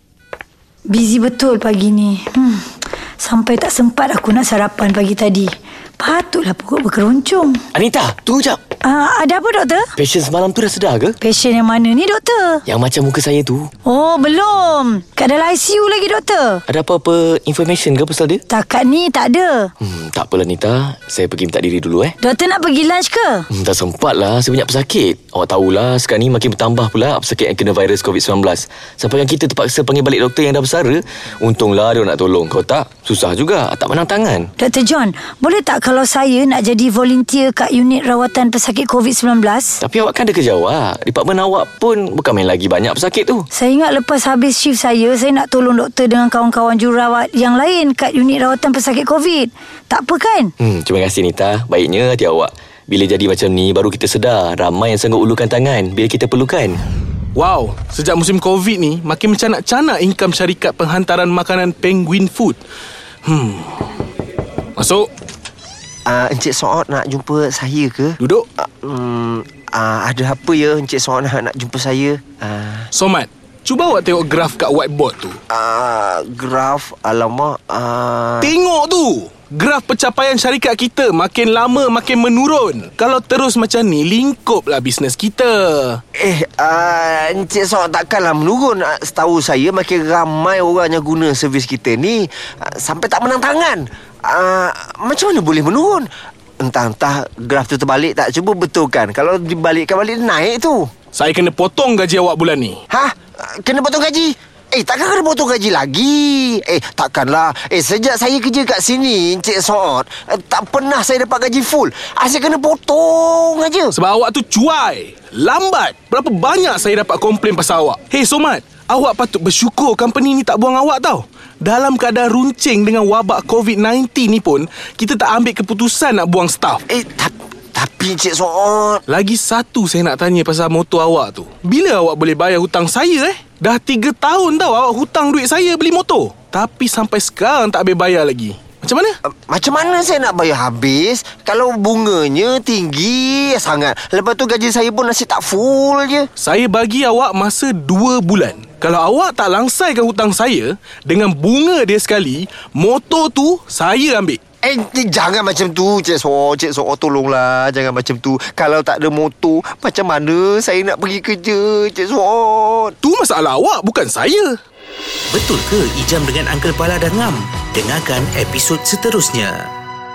Busy betul pagi ni. Hmm. Sampai tak sempat aku nak sarapan pagi tadi. Patutlah perut berkeroncong. Anita, tunggu jap. Uh, ada apa, doktor? Passion semalam tu dah sedar ke? Pasien yang mana ni, doktor? Yang macam muka saya tu. Oh, belum. Kat dalam ICU lagi, doktor. Ada apa-apa information ke pasal dia? Takat ni tak ada. Hmm, tak apalah Anita. Saya pergi minta diri dulu eh. Doktor nak pergi lunch ke? Hmm, tak sempat lah. Saya banyak pesakit. Awak tahulah sekarang ni makin bertambah pula pesakit yang kena virus COVID-19. Sampai yang kita terpaksa panggil balik doktor yang dah bersara. Untunglah dia nak tolong. Kalau tak, susah juga. Tak menang tangan. Dr. John, boleh tak kalau saya nak jadi volunteer kat unit rawatan pesakit COVID-19? Tapi awak kan ada kerja awak. Department awak pun bukan main lagi banyak pesakit tu. Saya ingat lepas habis shift saya, saya nak tolong doktor dengan kawan-kawan jururawat yang lain kat unit rawatan pesakit COVID. Tak apa kan? Hmm, terima kasih Nita. Baiknya hati awak. Bila jadi macam ni, baru kita sedar ramai yang sanggup ulukan tangan bila kita perlukan. Wow, sejak musim COVID ni, makin mencanak-canak income syarikat penghantaran makanan Penguin Food. Hmm. Masuk, uh, Encik Soot nak jumpa saya ke? duduk. Uh, um, uh, ada apa ya Encik Soot nak, nak jumpa saya? Uh, Somat, cuba awak tengok graf kat whiteboard tu. uh, graf Alamak uh, Tengok tu! Graf pencapaian syarikat kita makin lama makin menurun. Kalau terus macam ni, lingkuplah bisnes kita. Eh, uh, Encik Sok takkanlah menurun Ah, Setahu saya makin ramai orang yang guna servis kita ni ah, Sampai tak menang tangan uh, Macam mana boleh menurun? Entah-entah graf tu terbalik tak Cuba betulkan Kalau dibalikkan balik dia naik tu Saya kena potong gaji awak bulan ni. Hah? Ah, Kena potong gaji? Eh, takkan kena potong gaji lagi? Eh, takkanlah. Eh, sejak saya kerja kat sini, Encik Soot, eh, tak pernah saya dapat gaji full. Asyik kena potong aja. Sebab awak tu cuai Lambat Berapa banyak saya dapat komplain pasal awak Hei Somad Awak patut bersyukur company ni tak buang awak tau Dalam keadaan runcing dengan wabak COVID-19 ni pun Kita tak ambil keputusan nak buang staff Eh, ta- tapi Encik Soot... Lagi satu saya nak tanya pasal motor awak tu Bila awak boleh bayar hutang saya eh? Dah 3 tahun tau awak hutang duit saya beli motor Tapi sampai sekarang tak habis bayar lagi Macam mana? Macam mana saya nak bayar habis Kalau bunganya tinggi sangat Lepas tu gaji saya pun nasi tak full je Saya bagi awak masa 2 bulan. Kalau awak tak langsaikan hutang saya dengan bunga dia sekali, motor tu saya ambil. Eh j- jangan macam tu Cik So Cik So tolonglah Jangan macam tu Kalau tak ada motor Macam mana saya nak pergi kerja Cik So Tu masalah awak bukan saya. Betul ke Ijam dengan Uncle Pala dah ngam? Dengarkan episod seterusnya.